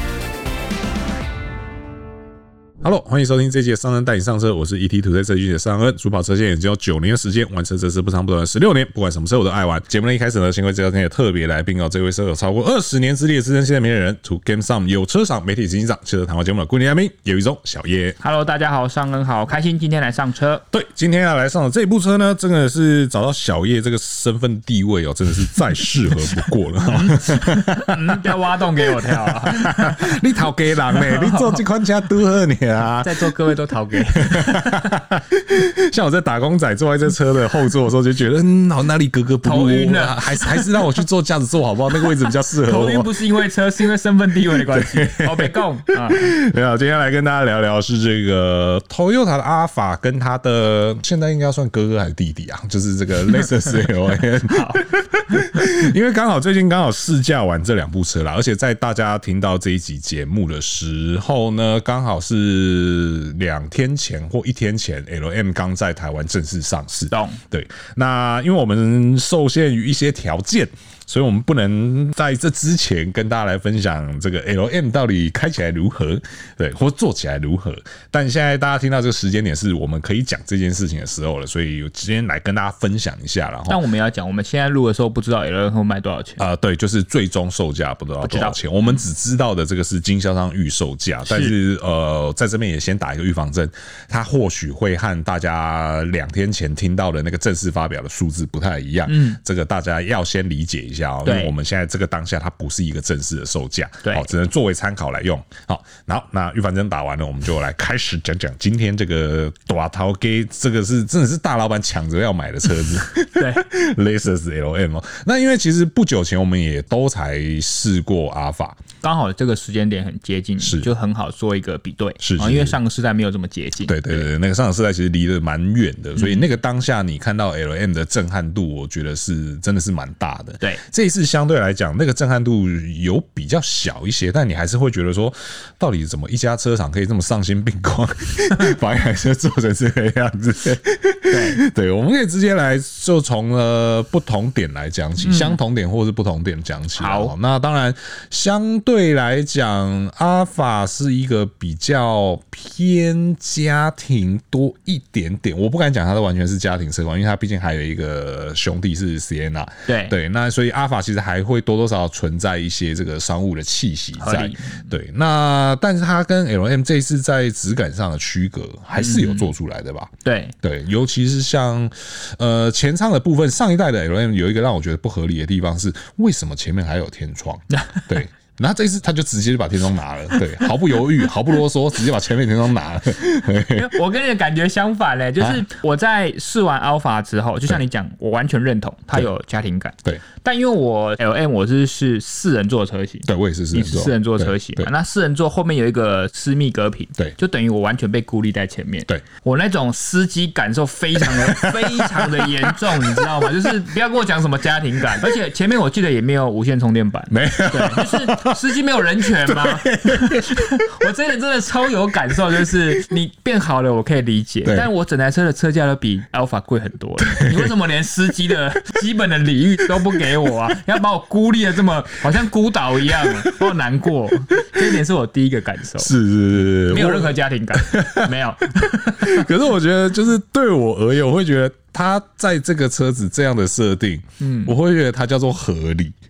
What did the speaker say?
Hello，欢迎收听这期的商人带你上车，我是 E ET 土车设计的尚恩，主跑车线也只有九年的时间，玩车则是不长不短的十六年，不管什么车我都爱玩。节目的一开始呢，先为介绍今天的特别来宾哦，这位车有超过二十年资历的资深现代媒体人，To Game Some 有车赏媒体执行长，汽车谈话节目的固定嘉宾，有一种小叶。 Hello，大家好，上恩好，开心今天来上 车。对，今天要来上的这部车呢，真的是找到小叶这个身份地位哦，真的是再适合不过了、哦。嗯，不要挖洞给我跳啊！ 你讨给人 呢？你做这款车多好你啊！在座各位都 逃给，像我在打工仔坐在这车的后座的时候，就觉得嗯，好哪里格格不入，头晕啊还是还是让我去坐驾驶座好不好？那个位置比较适合头晕我。不是因为车，是因为身份地位的关系。哦，别供啊！没有，今天来跟大家聊聊是这个 Toyota 的阿尔法跟它的现在应该算哥哥还是弟弟啊？就是这 个 Lexus LN。因为刚好最近刚好试驾完这两部车啦，而且在大家听到这一集节目的时候呢，刚好是两天前或一天前，LM 刚在台湾正式上市。懂对，那因为我们受限于一些条件，所以我们不能在这之前跟大家来分享这个 L M 到底开起来如何，对，或做起来如何。但现在大家听到这个时间点，是我们可以讲这件事情的时候了，所以今天来跟大家分享一下，然后但。我们要讲，我们现在录的时候不知道 L 会卖多少钱。啊、对，就是最终售价不知道知多道少钱，我们只知道的这个是经销商预售价，但是呃，在这边也先打一个预防针，它或许会和大家两天前听到的那个正式发表的数字不太一样，嗯，这个大家要先理解一下哦，因为对我们现在这个当下它不是一个正式的售价，哦对好只能作为参考来用。好，然后那预防针打完了，我们就来开始讲讲今天这个短桃给这个是真的是大老板抢着要买的车子。对， Lexus LM 哦。那因为其实不久前我们也都才试过阿法，刚好这个时间点很接近，是就很好做一个比对。是啊是因为是上个时代没有这么接近。对对对，那个上个世代其实离得蛮远的，所以那个当下你看到 LM 的震撼度，我觉得是真的是蛮大的。对这一次相对来讲，那个震撼度有比较小一些，但你还是会觉得说，到底怎么一家车厂可以这么丧心病狂， 把一台车做成这个样子？对对，我们可以直接来就从呃不同点来讲起，相同点或是不同点讲起。好哦那当然相对来讲，阿法是一个比较偏家庭多一点点，我不敢讲它的完全是家庭车款，因为它毕竟还有一个兄弟是 Sienna。对对，那所以阿法其实还会多多少少存在一些这个商务的气息合在理。对，那但是它跟 L M 这一次在质感上的区隔还是有做出来的吧？对对，尤其是像呃前舱的部分，上一代的 L M 有一个让我觉得不合理的地方是，为什么前面还有天 窗？对。然后这一次他就直接就把天窗拿了，对，毫不犹 豫，毫不啰嗦，直接把前面天窗拿了。因为我跟你的感觉相反啊嘞，就是我在试完 Alpha 之后，就像你讲，我完全认同它有家庭感。对，但因为我 LM 我是是四人座车型，对我也是四你人是座，四人座车啊对型对嘛，那四人座后面有一个私密隔屏，对就等于我完全被孤立在前面。对，我那种司机感受非常 的非常的严重，你知道吗？就是不要跟我讲什么家庭感，而且前面我记得也没有无线充电板，没有对，就是司机没有人权 吗？我这点真的超有感受，就是你变好了，我可以理解对，但我整台车的车价都比 Alpha 贵很多了。你为什么连司机的基本的礼遇都不给 我啊？你要把我孤立的这么好像孤岛一样，我好难过。这一点是我第一个感受，是是是是，没有我任何家庭感， 没有。 可是我觉得，就是对我而言，我会觉得它在这个车子这样的设定，嗯，我会觉得它叫做合理。